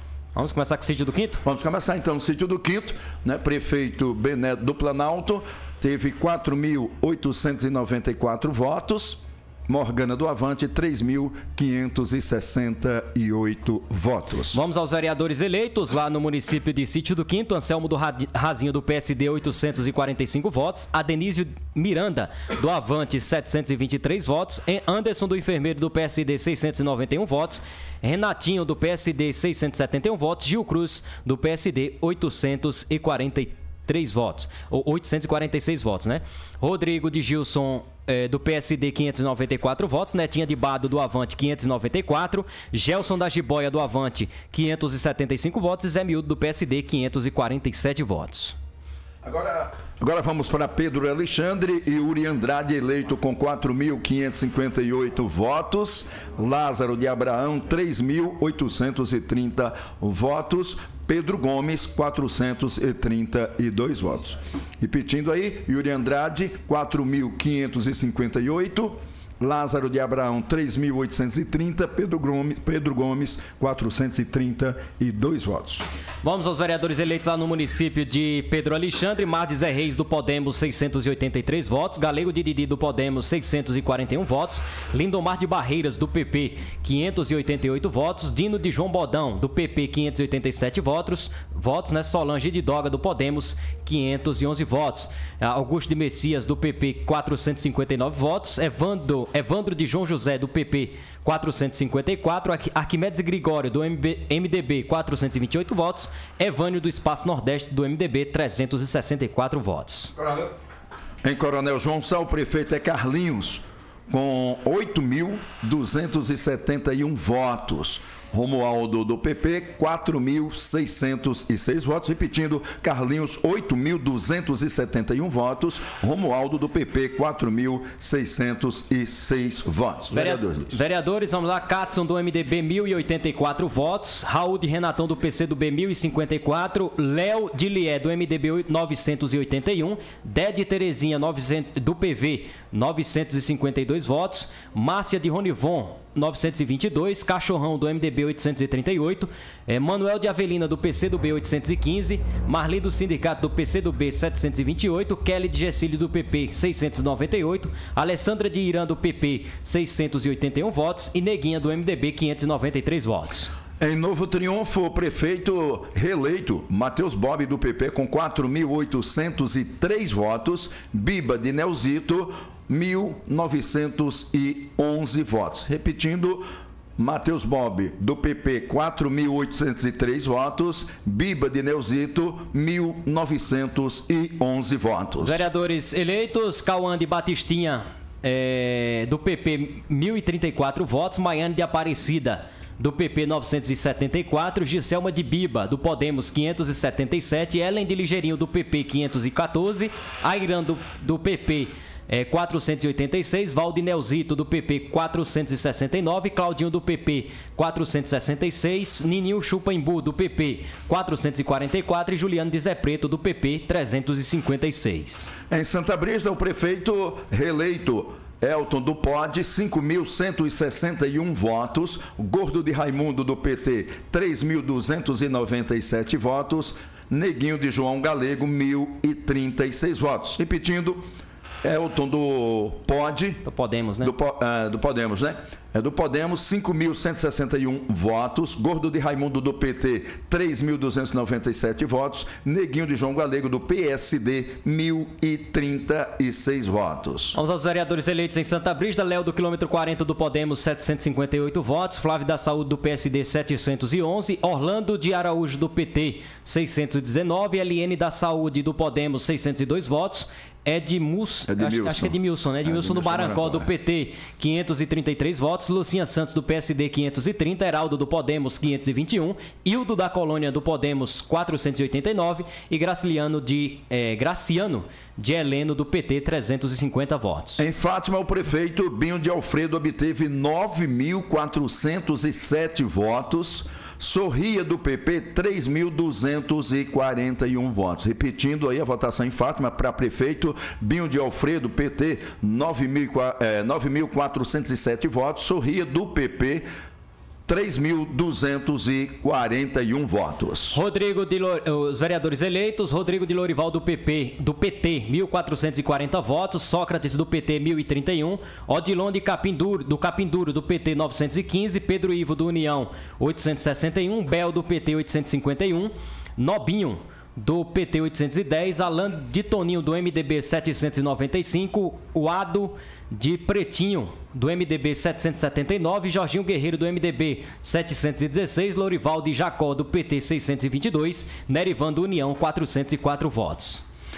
Vamos começar com o sítio do Quinto? Vamos começar então no sítio do Quinto, né? Prefeito Beneto do Planalto teve 4.894 votos. Morgana do Avante, 3.568 votos. Vamos aos vereadores eleitos lá no município de Sítio do Quinto. Anselmo do Razinho do PSD, 845 votos. Adenísio Miranda do Avante, 723 votos. Anderson do Enfermeiro do PSD, 691 votos. Renatinho do PSD, 671 votos. Gil Cruz do PSD, 843 votos. Ou 846 votos, né? Rodrigo de Gilson é, do PSD 594 votos, Netinha de Bado do Avante 594, Gelson da Jiboia do Avante 575 votos e Zé Miúdo do PSD 547 votos. Agora, agora vamos para Pedro Alexandre e Uri Andrade eleito com 4.558 votos, Lázaro de Abraão 3.830 votos, Pedro Gomes, 432 votos. Repetindo aí, Yuri Andrade, 4.558 Lázaro de Abraão, 3.830. Pedro Gomes, Pedro Gomes, 432 votos. Vamos aos vereadores eleitos lá no município de Pedro Alexandre. Mardes Zé Reis, do Podemos, 683 votos. Galego de Didi, do Podemos, 641 votos. Lindomar de Barreiras, do PP, 588 votos. Dino de João Bodão, do PP, 587 votos. Votos, né? Solange de Doga, do Podemos, 511 votos. Augusto de Messias, do PP, 459 votos. Evandro Evandro de João José, do PP, 454. Arquimedes Gregório, do MDB, 428 votos. Evânio, do Espaço Nordeste, do MDB, 364 votos. Em Coronel João Sal, o prefeito é Carlinhos, com 8.271 votos. Romualdo do PP, 4.606 votos. Repetindo, Carlinhos, 8.271 votos. Romualdo do PP, 4.606 votos. Vereadores. Vereadores, vamos lá. Katson do MDB, 1.084 votos. Raul de Renatão do PC do B, 1.054. Léo de Lié do MDB, 981. Ded Terezinha 900, do PV, 952 votos. Márcia de Ronivon, 922, Cachorrão do MDB 838, é, Manuel de Avelina do PC do B 815, Marli do Sindicato do PC do B 728, Kelly de Gessílio do PP 698, Alessandra de Irã do PP 681 votos e Neguinha do MDB 593 votos. Em Novo Triunfo, o prefeito reeleito, Matheus Bob, do PP, com 4.803 votos. Biba de Neuzito, 1.911 votos. Repetindo, Matheus Bob, do PP, 4.803 votos. Biba de Neuzito, 1.911 votos. Vereadores eleitos, Cauã de Batistinha, é, do PP, 1.034 votos. Maiane de Aparecida, do PP 974, Giselma de Biba, do Podemos 577, Ellen de Ligeirinho, do PP 514, Airan do, do PP é, 486, Valdinelzito do PP 469, Claudinho do PP 466, Nininho Chupaimbu do PP 444 e Juliano de Zé Preto do PP 356. Em Santa Brígida, o prefeito reeleito Elton do POD, 5.161 votos. Gordo de Raimundo do PT, 3.297 votos. Neguinho de João Galego, 1.036 votos. Repetindo, Elton do POD. Do Podemos, né? Do, uh, do Podemos, né? É do Podemos, 5.161 votos. Gordo de Raimundo do PT, 3.297 votos. Neguinho de João Galego do PSD, 1.036 votos. Vamos aos vereadores eleitos em Santa Brígida. Léo do quilômetro 40 do Podemos, 758 votos. Flávio da Saúde do PSD, 711. Orlando de Araújo do PT, 619. Eliene da Saúde do Podemos, 602 votos. Edmilson, acho, acho que é Edmilson, né? Edmilson, do Barancó, do PT, 533 votos. Lucinha Santos, do PSD, 530. Heraldo, do Podemos, 521. Hildo, da Colônia, do Podemos, 489. E Graciliano de, é, Graciano de Heleno, do PT, 350 votos. Em Fátima, o prefeito Binho de Alfredo obteve 9.407 votos. Sorria do PP, 3.241 votos. Repetindo aí a votação em Fátima para prefeito, Binho de Alfredo, PT, 9.407 votos. Sorria do PP, 3.241 votos. Rodrigo de os vereadores eleitos, Rodrigo de Lorival do PP, do PT, 1.440 votos, Sócrates do PT, 1.031, Odilon de Capinduro, do Capinduro do PT, 915, Pedro Ivo do União, 861, Bel do PT, 851, Nobinho do PT 810, Alan de Toninho do MDB 795, o Ado de Pretinho, do MDB 779, Jorginho Guerreiro do MDB 716, Lorival de Jacó do PT 622, Nerivan do União 404 votos.